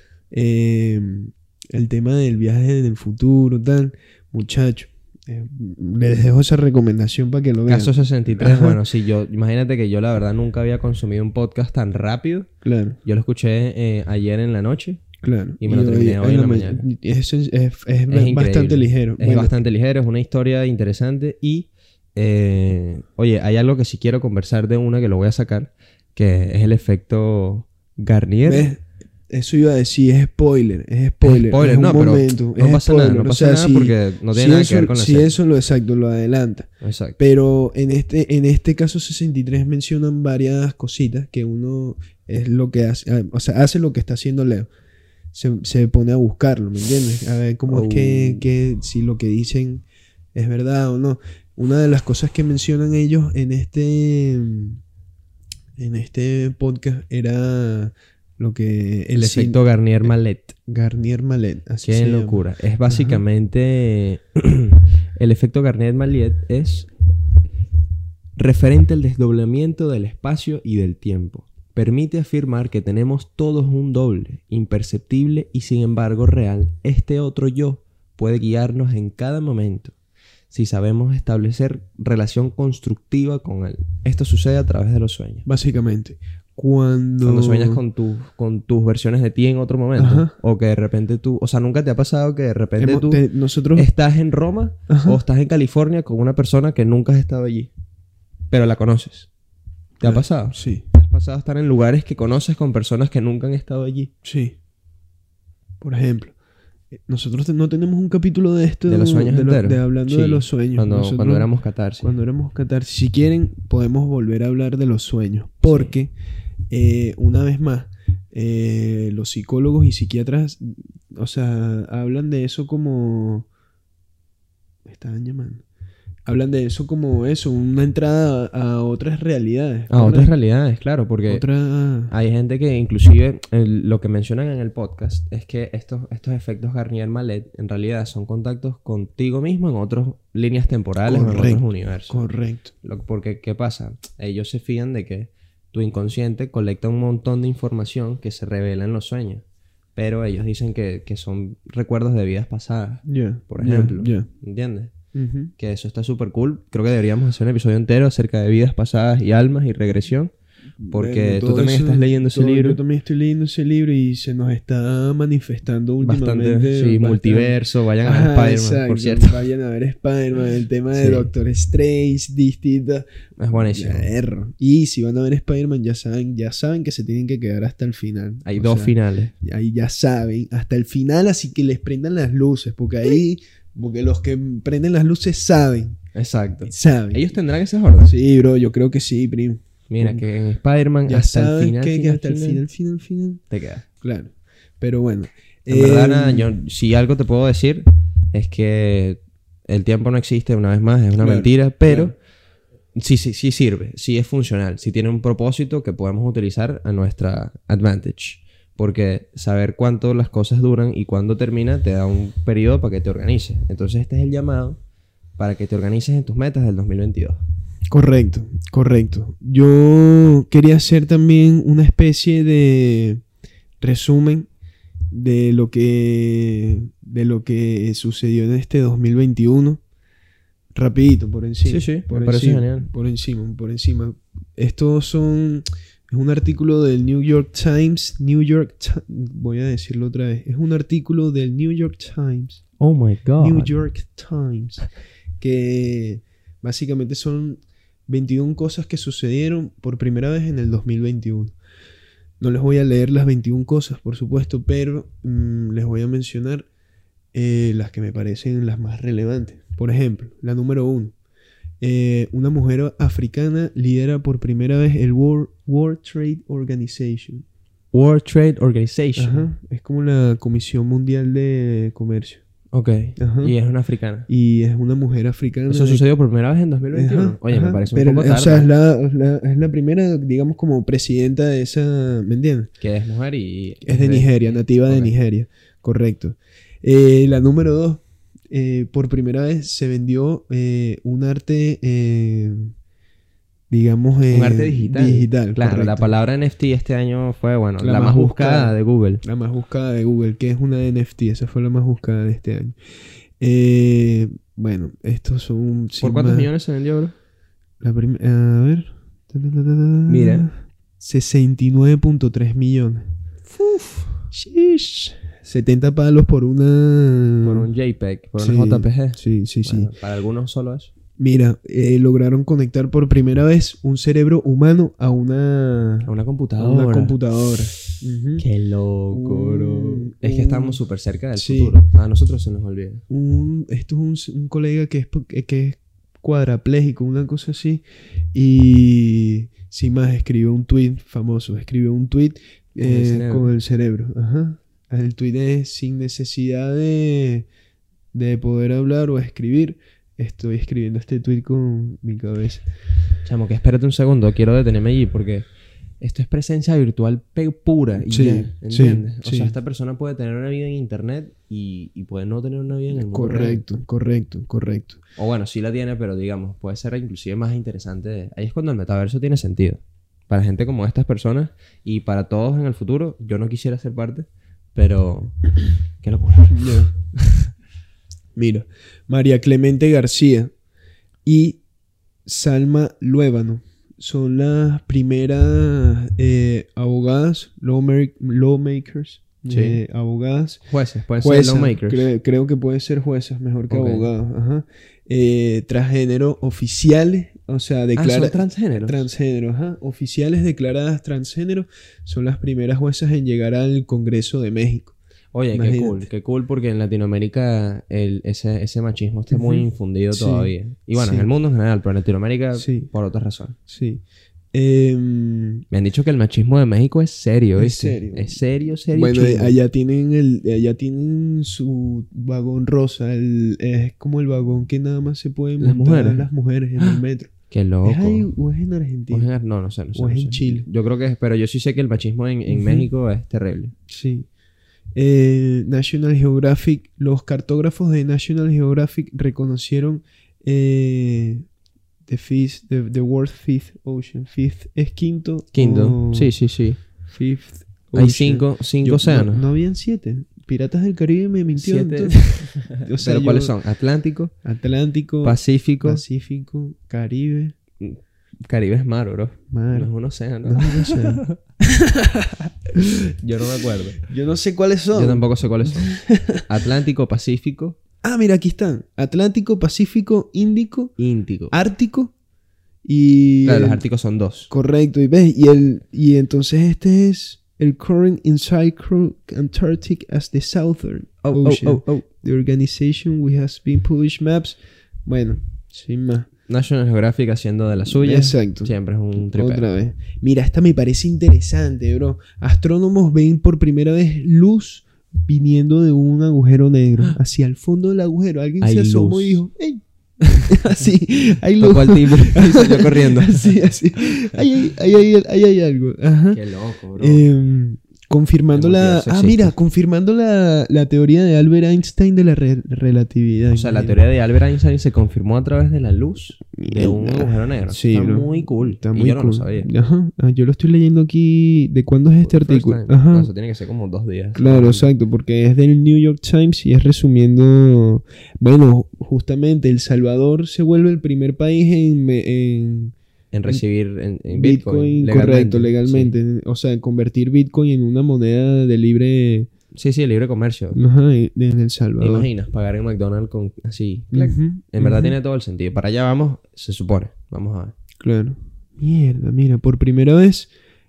Eh, el tema del viaje en el futuro, tal. Muchacho, eh, les dejo esa recomendación para que lo vean. Caso 63, Ajá. bueno, sí, yo, imagínate que yo la verdad nunca había consumido un podcast tan rápido. Claro, Yo lo escuché eh, ayer en la noche. claro. Y me lo terminé hoy en la ma- mañana. Es, es- es increíble. bastante ligero. Es Bueno, bastante ligero, es una historia interesante y, eh, oye, hay algo que sí quiero conversar de una que lo voy a sacar, que es el efecto Garnier. ¿Ves? Eso iba a decir, es spoiler, es spoiler. Spoiler, es un no, pero momento, no es pasa spoiler, nada, no o pasa sea, nada si- porque no tiene si nada eso, que ver con la Si serie. eso lo exacto, lo adelanta. Exacto. Pero en este, en este caso 63 mencionan varias cositas que uno es lo que hace, ah, o sea, hace lo que está haciendo Leo. Se, se pone a buscarlo, ¿me entiendes? A ver cómo es que, Oh. que si lo que dicen es verdad o no. Una de las cosas que mencionan ellos en este en este podcast era lo que El sin- efecto Garnier eh, Malet. Garnier Malet, así Qué se llama. locura. Es básicamente el efecto Garnier Malet es referente al desdoblamiento del espacio y del tiempo. Permite afirmar que tenemos todos un doble, imperceptible y sin embargo real. Este otro yo puede guiarnos en cada momento si sabemos establecer relación constructiva con él. Esto sucede a través de los sueños. Básicamente, cuando... Cuando sueñas con, tus con tus versiones de ti en otro momento. Ajá. O que de repente tú. O sea, nunca te ha pasado que de repente Hemos- tú te- nosotros... estás en Roma Ajá. o estás en California con una persona que nunca has estado allí. Pero la conoces. ¿Te ha Claro, pasado? Sí, ¿Te has pasado a estar en lugares que conoces con personas que nunca han estado allí? sí. Por ejemplo, eh, nosotros te- no tenemos un capítulo de esto... De los sueños de lo- enteros. de hablando de Sí, los sueños. Cuando, Nosotros- cuando éramos catarsis. Cuando éramos Qatar. Si quieren, podemos volver a hablar de los sueños. Porque, eh, una vez más, eh, los psicólogos y psiquiatras, o sea, hablan de eso como... Me estaban llamando. Hablan de eso como eso, una entrada a a otras realidades. A Ah, otras ¿correcto? realidades, claro, porque. Otra... Hay gente que inclusive el- lo que mencionan en el podcast es que estos, estos efectos Garnier Malet en realidad son contactos contigo mismo en otras líneas temporales o en Correcto, otros universos. Correcto. Lo- porque, ¿qué pasa? Ellos se fían de que tu inconsciente colecta un montón de información que se revela en los sueños. Pero ellos dicen que, que son recuerdos de vidas pasadas, Ya. por ya, ejemplo. ya. ¿Entiendes? Ujú. Que eso está súper cool. Creo que deberíamos hacer un episodio entero acerca de vidas pasadas y almas y regresión. Porque Bueno, tú todo también eso- estás leyendo ese todo- libro. Yo también estoy leyendo ese libro y se nos está manifestando últimamente. Bastante, sí, bastante. multiverso, vayan a Ajá, ver Spider-Man, exacto, por cierto. Vayan a ver Spider-Man, el tema de Sí. Doctor Strange, distinta. Es buenísimo. Erro. Y si van a ver Spider-Man, ya saben, ya saben que se tienen que quedar hasta el final. Hay O dos sea, finales. Ahí ya saben, hasta el final, así que les prendan las luces, porque ahí, porque los que prenden las luces saben, Exacto. saben. Ellos tendrán esas órdenes. Sí, bro, yo creo que sí, primo. Mira, que en Spider-Man Ya hasta el sabes final, que, que final, hasta el final, final, final, final. te queda. Claro. Pero bueno. En verdad, em, nada, yo, si algo te puedo decir es que el tiempo no existe, una vez más, es una Claro, mentira, pero sí, sí, sí sirve, sí es funcional, sí tiene un propósito que podemos utilizar a nuestra advantage. Porque saber cuánto las cosas duran y cuándo termina te da un periodo para que te organices. Entonces, este es el llamado para que te organices en tus metas del 2022. Correcto, correcto. Yo quería hacer también una especie de resumen de lo que de lo que sucedió en este 2021. Rapidito, por encima. Sí, sí, por me parece encima, genial. Por encima, por encima. Estos son es un artículo del New York Times, New York Ti- voy a decirlo otra vez. Es un artículo del New York Times. Oh my God. New York Times, que básicamente son 21 cosas que sucedieron por primera vez en el 2021. No les voy a leer las 21 cosas, por supuesto, pero mm, les voy a mencionar eh, las que me parecen las más relevantes. Por ejemplo, la número uno. Eh, una mujer africana lidera por primera vez el World, World Trade Organization. World Trade Organization. Ajá, Es como la Comisión Mundial de Comercio. Ok. Ajá. Y es una africana. Y es una mujer africana. Eso de- sucedió por primera vez en 2021. Ajá, Oye, me ajá. parece Pero, un poco O tarde. sea, es la, es la- es la primera, digamos, como presidenta de esa. ¿Me entiendes? Que es mujer y... Es de Nigeria, nativa de Ok. Nigeria. Correcto. Eh, la número dos. eh, por primera vez se vendió eh, un arte. eh, digamos. eh, Un arte digital. Digital. Claro, la correcto. palabra NFT este año fue, bueno, La la, más más, buscada, buscada. de Google. La más buscada de Google, que es una NFT. Esa fue la más buscada de este año. Eh, bueno, estos son. sin ¿Por cuántos más- millones se vendió, bro? La prim- eh, a ver. Ta, ta, ta, ta, ta. Mira. 69.3 millones. Sheesh. 70 palos por una. Por un JPEG, por Sí, un JPG. Sí, sí, sí. Bueno, para algunos solo eso. Mira, eh, lograron conectar por primera vez un cerebro humano a una, A una a computadora. una computadora. Ujú. Qué loco, bro. Un- es que un- estamos súper cerca del Sí. futuro. A nosotros se nos olvida. un, esto es un s- un, colega que es, po- eh, que es cuadraplégico, una cosa así, y sin más escribió un tweet famoso, escribió un tweet Con el eh, cerebro. con el cerebro. Ajá. El tweet es sin necesidad de, de poder hablar o escribir. Estoy escribiendo este tweet con mi cabeza. Chamo, que espérate un segundo, quiero detenerme allí porque esto es presencia virtual pe- pura y Sí, ya, sí, ¿entiendes? o sí. sea, esta persona puede tener una vida en internet y, y puede no tener una vida en el mundo real. Correcto, correcto, correcto. O bueno, sí la tiene, pero digamos, puede ser inclusive más interesante. Ahí es cuando el metaverso tiene sentido. Para gente como estas personas y para todos en el futuro, yo no quisiera ser parte, pero qué locura. Ya. Mira, María Clemente García y Salma Luébano son las primeras eh, abogadas, lawmer- lawmakers, Sí. eh, abogadas. Jueces, pueden juezas, ser lawmakers. cre- creo que pueden ser juezas mejor que Ok. abogados. ajá. Eh, transgénero oficiales, o sea, Ah, declara son transgéneros. transgénero, ajá. Oficiales declaradas transgénero son las primeras juezas en llegar al Congreso de México. Oye, qué Imagínate. cool, qué cool porque en Latinoamérica el, ese, ese machismo está muy Ujú. infundido Sí, todavía. Y bueno, sí. en el mundo en general, pero en Latinoamérica Sí. por otras razones. Sí. Em, Me han dicho que el machismo de México es serio, Es ¿viste? serio. Es serio, serio. Bueno, chimbo. allá tienen el, allá tienen su vagón rosa, el- es como el vagón que nada más se pueden Las montar mujeres. ¡Ah! las mujeres en el metro. Qué loco. ¿Es ahí o es en O es en Argentina? Ar- no, no sé, no sé. o no es en sé. Chile. Yo creo que es, pero yo sí sé que el machismo en, en Ujú. México es terrible. Sí. Eh, National Geographic, los cartógrafos de National Geographic reconocieron eh, the, fifth, the, the World Fifth Ocean. Fifth es quinto. Quinto. o Sí, sí, sí. Fifth Hay Ocean. cinco, cinco Oh. Yo- no- océanos. No, habían siete. Piratas del Caribe me mintió. Siete. entonces. O sea, pero yo- ¿cuáles son? Atlántico, Atlántico, Pacífico, Pacífico, Caribe, Caribe es mar, bro. No mar. es un océano. No, no sé. Yo no me acuerdo. Yo no sé cuáles son. Yo tampoco sé cuáles son. Atlántico, Pacífico, Ah, mira, aquí están. Atlántico, Pacífico, Índico, Índico. Ah, Ártico y... Claro, los árticos son dos. Correcto, y ves, y, el, y entonces este es el Current Inside Cru- Antarctic as the Southern Oh, Ocean. The organization we has been published maps. Bueno, sin más. National Geographic haciendo de la suya. Exacto. Siempre es un tripero. Otra vez. Mira, esta me parece interesante, bro. Astrónomos ven por primera vez luz viniendo de un agujero negro. Hacia el fondo del agujero. Alguien Hay se asomó luz. y dijo, ¡Ey! así, hay luz. Tocó al timbre y salió corriendo. Así, así. Ahí hay, ahí hay- ahí hay algo. Ajá. Qué loco, bro. Em, confirmando El la. multiverso Ah, existe. mira, confirmando la, la teoría de Albert Einstein de la re- relatividad. o sea, la teoría de Albert Einstein se confirmó a través de la luz de un agujero negro. Sí, Está bro. muy cool. Está Y muy yo no cool. lo sabía. Ajá. Ah, yo lo estoy leyendo aquí. ¿De cuándo es este First artículo? time. Ajá. No, eso tiene que ser como dos días. Claro, exacto, porque es del New York Times y es resumiendo, bueno, justamente El Salvador se vuelve el primer país en, me- en En recibir en, en Bitcoin, Bitcoin. correcto, legalmente, o sea, en convertir Bitcoin en una moneda de libre Sí, sí, sí, libre comercio. ajá, en en El ¿Te Salvador. imaginas pagar en McDonald's con así? Ujú, En verdad ujú, tiene todo el sentido. Para allá vamos, se supone. Vamos a ver. Claro. Mierda, mira, por primera vez,